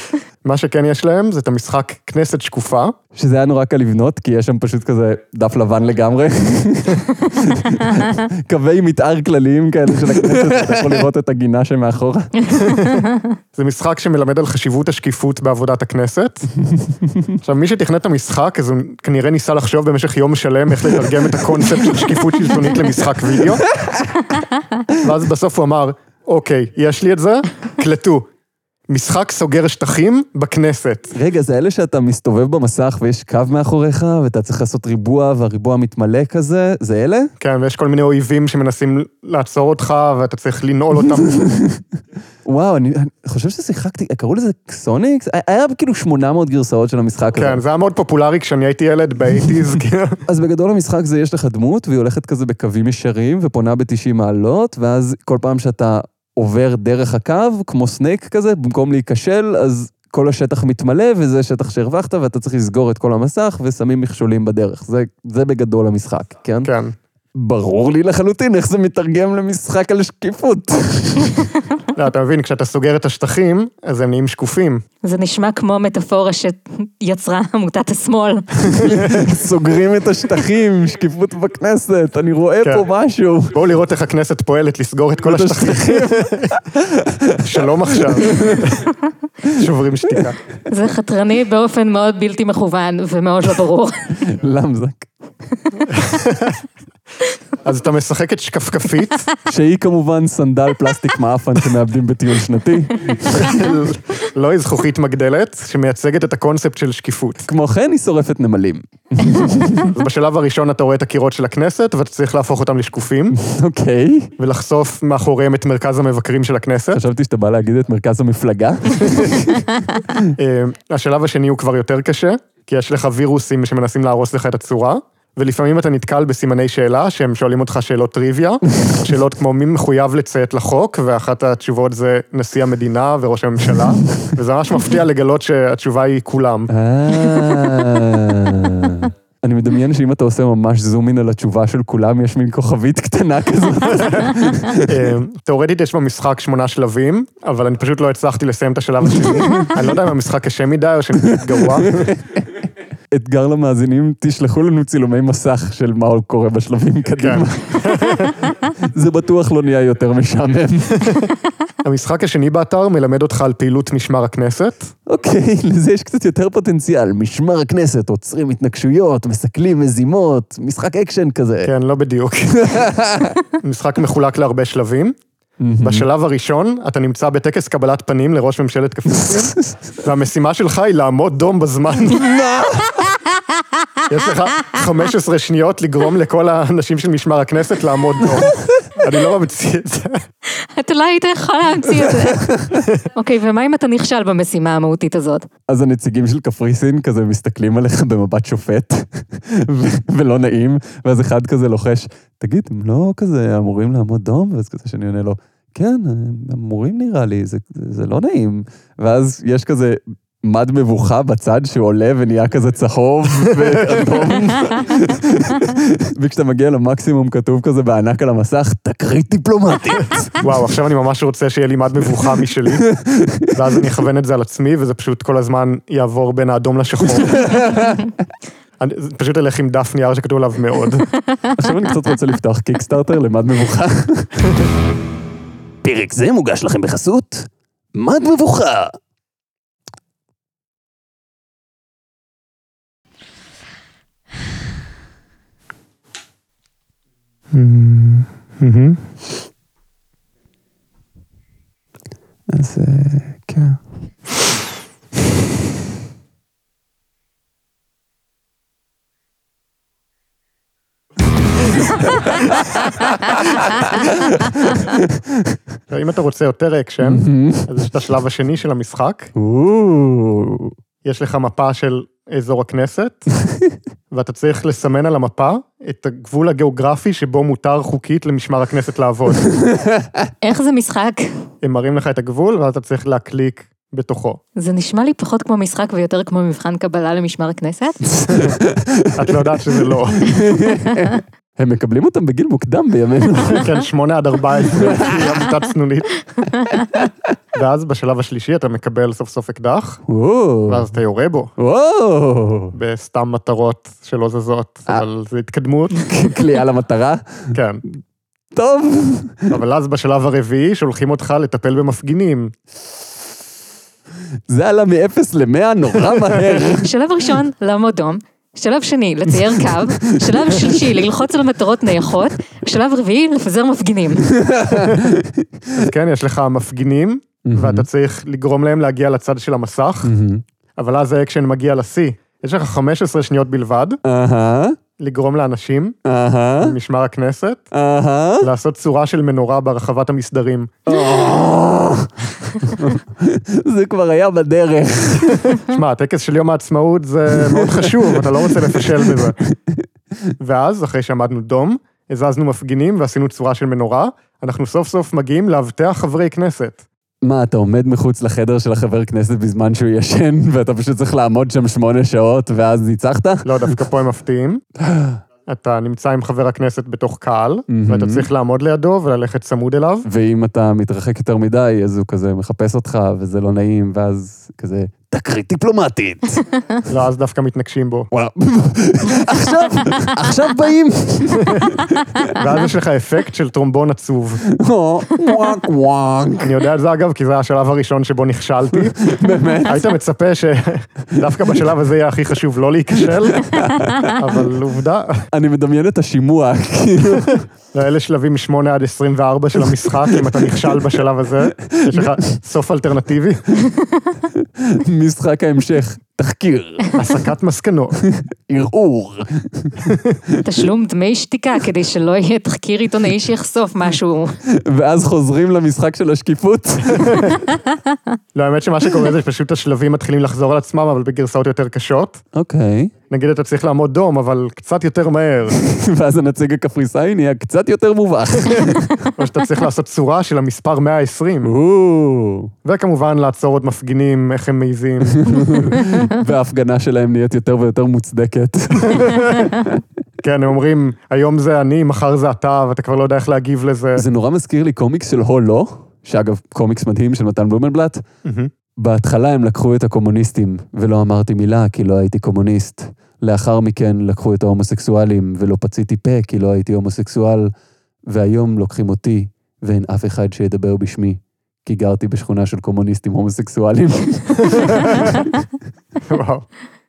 מה שכן יש להם זה את המשחק כנסת שקופה. שזה היה נורא קל לבנות, כי יש שם פשוט כזה דף לבן לגמרי. קווי מתאר כלליים כאלה של הכנסת, אתה יכול לראות את הגינה שמאחורה. זה משחק שמלמד על חשיבות השקיפות בעבודת הכנסת. עכשיו, מי שתכנת את המשחק, אז הוא כנראה ניסה לחשוב במשך יום שלם איך לתרגם את הקונספט של שקיפות שלטונית למשחק וידאו. ואז בסוף הוא אמר, אוקיי, יש לי את זה, קלטו. משחק סוגר שטחים בכנסת. רגע, זה אלה שאתה מסתובב במסך ויש קו מאחוריך, ואתה צריך לעשות ריבוע, והריבוע מתמלא כזה, זה אלה? כן, ויש כל מיני אויבים שמנסים לעצור אותך, ואתה צריך לנעול אותם. וואו, אני, אני חושב ששיחקתי, קראו לזה קסוניקס? היה כאילו 800 גרסאות של המשחק הזה. כן, זה היה מאוד פופולרי כשאני הייתי ילד באייטיז, כאילו. אז בגדול המשחק זה יש לך דמות, והיא הולכת כזה בקווים ישרים, ופונה ב-90 מעלות, ואז כל פעם שאתה עובר דרך הקו, כמו סנייק כזה, במקום להיכשל, אז כל השטח מתמלא, וזה שטח שהרווחת, ואתה צריך לסגור את כל המסך, ושמים מכשולים בדרך. זה, זה בגדול המשחק, כן? כן. ברור לי לחלוטין איך זה מתרגם למשחק על שקיפות. לא, אתה מבין, כשאתה סוגר את השטחים, אז הם נהיים שקופים. זה נשמע כמו מטאפורה שיצרה עמותת השמאל. סוגרים את השטחים, שקיפות בכנסת, אני רואה כן. פה משהו. בואו לראות איך הכנסת פועלת לסגור את כל השטחים. שלום עכשיו. שוברים שתיקה. זה חתרני באופן מאוד בלתי מכוון ומאוד לא ברור. למזק. אז אתה משחק את שקפקפית, שהיא כמובן סנדל פלסטיק מעפן שמאבדים בטיול שנתי. לא היא זכוכית מגדלת, שמייצגת את הקונספט של שקיפות. כמו כן, היא שורפת נמלים. אז בשלב הראשון אתה רואה את הקירות של הכנסת, ואתה צריך להפוך אותם לשקופים, אוקיי. ולחשוף מאחוריהם את מרכז המבקרים של הכנסת. חשבתי שאתה בא להגיד את מרכז המפלגה. אה, השלב השני הוא כבר יותר קשה, כי יש לך וירוסים שמנסים להרוס לך את הצורה, ולפעמים אתה נתקל בסימני שאלה, שהם שואלים אותך שאלות טריוויה, שאלות כמו מי מחויב לציית לחוק, ואחת התשובות זה נשיא המדינה וראש הממשלה, וזה ממש מפתיע לגלות שהתשובה היא כולם. אה. אני מדמיין שאם אתה עושה ממש זום אין על התשובה של כולם, יש מין כוכבית קטנה כזאת. אה, תאורטית יש במשחק שמונה שלבים, אבל אני פשוט לא הצלחתי לסיים את השלב השני. אני לא יודע אם המשחק קשה מדי או שאני גרוע. אתגר למאזינים, תשלחו לנו צילומי מסך של מה קורה בשלבים קדימה. זה בטוח לא נהיה יותר משעמם. המשחק השני באתר מלמד אותך על פעילות משמר הכנסת. אוקיי, לזה יש קצת יותר פוטנציאל. משמר הכנסת, עוצרים התנגשויות, מסכלים מזימות, משחק אקשן כזה. כן, לא בדיוק. משחק מחולק להרבה שלבים. בשלב הראשון, אתה נמצא בטקס קבלת פנים לראש ממשלת קפריסין, והמשימה שלך היא לעמוד דום בזמן. יש לך 15 שניות לגרום לכל האנשים של משמר הכנסת לעמוד דום. אני לא ממציא את זה. אתה לא היית יכול להמציא את זה. אוקיי, ומה אם אתה נכשל במשימה המהותית הזאת? אז הנציגים של קפריסין כזה מסתכלים עליך במבט שופט, ולא נעים, ואז אחד כזה לוחש, תגיד, הם לא כזה אמורים לעמוד דום? ואז כזה שאני עונה לו, כן, הם אמורים נראה לי, זה, זה, זה לא נעים. ואז יש כזה מד מבוכה בצד שעולה ונהיה כזה צהוב ואדום. וכשאתה מגיע למקסימום כתוב כזה בענק על המסך, תקרית דיפלומטית. וואו, עכשיו אני ממש רוצה שיהיה לי מד מבוכה משלי, ואז אני אכוון את זה על עצמי, וזה פשוט כל הזמן יעבור בין האדום לשחור. אני פשוט אלך עם דף נייר שכתוב עליו מאוד. עכשיו אני קצת רוצה לפתוח קיקסטארטר למד מבוכה. פרק זה מוגש לכם בחסות מד מבוכה. אז אם אתה רוצה יותר אקשן, אז יש את השלב השני של המשחק, יש לך מפה של אזור הכנסת, ואתה צריך לסמן על המפה את הגבול הגיאוגרפי שבו מותר חוקית למשמר הכנסת לעבוד. איך זה משחק? הם מראים לך את הגבול, ואז אתה צריך להקליק בתוכו. זה נשמע לי פחות כמו משחק ויותר כמו מבחן קבלה למשמר הכנסת. את לא יודעת שזה לא. הם מקבלים אותם בגיל מוקדם בימינו. כן, שמונה עד ארבע עשרה, היא עמותת צנונית. ואז בשלב השלישי אתה מקבל סוף סוף אקדח, ואז אתה יורה בו, בסתם מטרות שלא זזות, אה. אבל זו התקדמות, קליעה למטרה. כן. טוב. אבל אז בשלב הרביעי שולחים אותך לטפל במפגינים. זה עלה מ-0 ל-100 נורא מהר. שלב ראשון, לעמוד דום. שלב שני, לצייר קו. שלב שלישי, ללחוץ על מטרות נייחות. שלב רביעי, לפזר מפגינים. אז כן, יש לך מפגינים, ואתה צריך לגרום להם להגיע לצד של המסך, אבל אז האקשן מגיע לשיא. יש לך 15 שניות בלבד, אהה, לגרום לאנשים, אהה, משמר הכנסת. לעשות צורה של מנורה ברחבת המסדרים. זה כבר היה בדרך. שמע, הטקס של יום העצמאות זה מאוד חשוב, אתה לא רוצה לפשל בזה. ואז, אחרי שעמדנו דום, הזזנו מפגינים ועשינו צורה של מנורה, אנחנו סוף סוף מגיעים לאבטח חברי כנסת. מה, אתה עומד מחוץ לחדר של החבר כנסת בזמן שהוא ישן, ואתה פשוט צריך לעמוד שם שמונה שעות, ואז ניצחת? לא, דווקא פה הם מפתיעים. אתה נמצא עם חבר הכנסת בתוך קהל, ואתה צריך לעמוד לידו וללכת צמוד אליו. ואם אתה מתרחק יותר מדי, אז הוא כזה מחפש אותך, וזה לא נעים, ואז כזה, תקרית דיפלומטית. לא, אז דווקא מתנגשים בו. וואו. עכשיו, עכשיו באים. ואז יש לך אפקט של טרומבון עצוב. וואק וואק. אני יודע את זה אגב, כי זה השלב הראשון שבו נכשלתי. באמת? היית מצפה שדווקא בשלב הזה יהיה הכי חשוב לא להיכשל, אבל עובדה, אני מדמיין את השימוע, כאילו, אלה שלבים 8 עד 24 של המשחק, אם אתה נכשל בשלב הזה, יש לך סוף אלטרנטיבי, משחק ההמשך, תחקיר, הסקת מסקנות. ערעור. תשלום דמי שתיקה כדי שלא יהיה תחקיר עיתונאי שיחשוף משהו. ואז חוזרים למשחק של השקיפות. לא, האמת שמה שקורה זה פשוט השלבים מתחילים לחזור על עצמם, אבל בגרסאות יותר קשות. אוקיי. נגיד אתה צריך לעמוד דום, אבל קצת יותר מהר. ואז הנציג הקפריסאי נהיה קצת יותר מובך. או שאתה צריך לעשות צורה של המספר 120. או, וכמובן לעצור עוד מפגינים, איך הם מעיזים. וההפגנה שלהם נהיית יותר ויותר מוצדקת. כן, הם אומרים, היום זה אני, מחר זה אתה, ואתה כבר לא יודע איך להגיב לזה. זה נורא מזכיר לי קומיקס של הולו, שאגב, קומיקס מדהים של מתן בלומנבלט. בהתחלה הם לקחו את הקומוניסטים, ולא אמרתי מילה כי לא הייתי קומוניסט. לאחר מכן לקחו את ההומוסקסואלים, ולא פציתי פה כי לא הייתי הומוסקסואל. והיום לוקחים אותי, ואין אף אחד שידבר בשמי, כי גרתי בשכונה של קומוניסטים הומוסקסואלים. וואו.